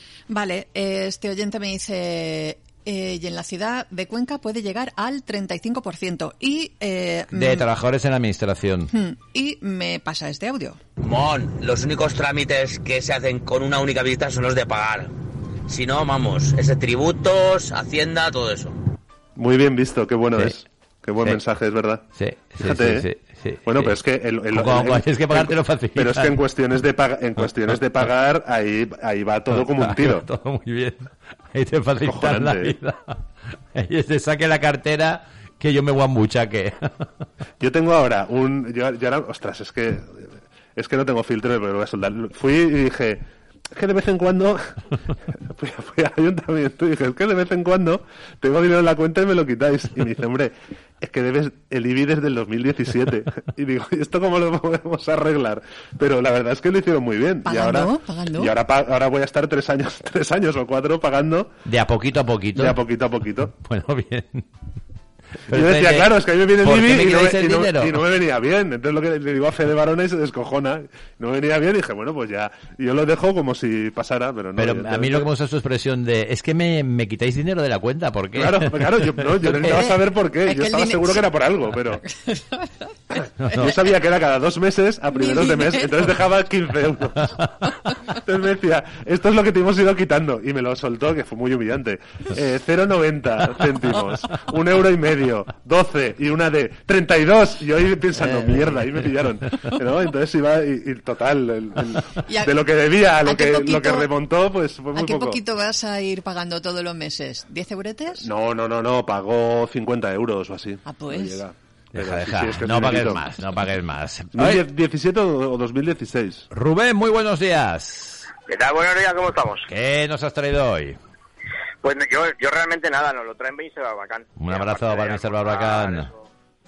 Vale, eh, este oyente me dice, eh, y en la ciudad de Cuenca puede llegar al 35%. Y, eh, De mm, trabajadores en la administración. mm, y me pasa este audio. Mon, los únicos trámites que se hacen con una única visita son los de pagar. Si no, vamos, es de tributos, hacienda, todo eso. Muy bien visto, qué bueno Sí. es. Qué buen Sí. mensaje, es verdad. Sí, sí, Fíjate, sí, ¿eh? Sí, bueno, sí. pero es que el, el- como el- tienes que pagarte en- lo facilitan. Pero es que en cuestiones de paga- en cuestiones de pagar ahí ahí va todo como un tiro. Todo muy bien. Ahí te facilitan la vida. Ahí te saque la cartera que yo me guambuchaque. Yo tengo ahora un yo, yo ahora, ostras, es que es que no tengo filtro, pero lo voy a soldar. Fui y dije, es que de vez en cuando, fui, fui al ayuntamiento y dije, es que de vez en cuando tengo dinero en la cuenta y me lo quitáis. Y me dice, hombre, es que debes el IBI desde el 2017. Y digo, ¿y esto cómo lo podemos arreglar? Pero la verdad es que lo hicieron muy bien. y Pagando, ahora, pagando. Y ahora, ahora voy a estar tres años, tres años o cuatro pagando De a poquito a poquito. de a poquito a poquito. Bueno, bien. Yo decía, claro, es que a mí me viene ¿por el IBI y no, me- el y no- dinero? y no me venía bien. Entonces lo que le digo a Fede Barona y se descojona. No me venía bien y dije, bueno, pues ya. Y yo lo dejo como si pasara, pero no. Pero a mí lo que me gusta es tu expresión de, es que me, me quitáis dinero de la cuenta, ¿por qué? Claro, claro, yo, no, yo necesitaba saber por qué. Es Yo estaba seguro que era por algo, pero No, no. yo sabía que era cada dos meses a primeros de mes, entonces dejaba 15 euros. Entonces me decía, esto es lo que te hemos ido quitando. Y me lo soltó, que fue muy humillante. Eh, 0,90 céntimos, un euro y medio, 12 y una de 32. Y yo ahí pensando, mierda, ahí me pillaron. ¿No? Entonces iba, y, y total, el- el- ¿Y a- de lo que debía a a lo qué que, lo poquito- que remontó, pues fue muy ¿A qué poco. poquito vas a ir pagando todos los meses? ¿10 euretes? No, no, no, no, pagó 50 euros o así. Ah, pues. No. Pero Deja, sí, deja. sí, es que no pagues dinerito. más, no pagues más. Oye, ¿2017 o o 2016? Rubén, muy buenos días. ¿Qué tal? Buenos días, ¿cómo estamos? ¿Qué nos has traído hoy? Pues yo, yo realmente nada, nos lo traen Mr. Barbacán. Un abrazo para aportar Barbacán.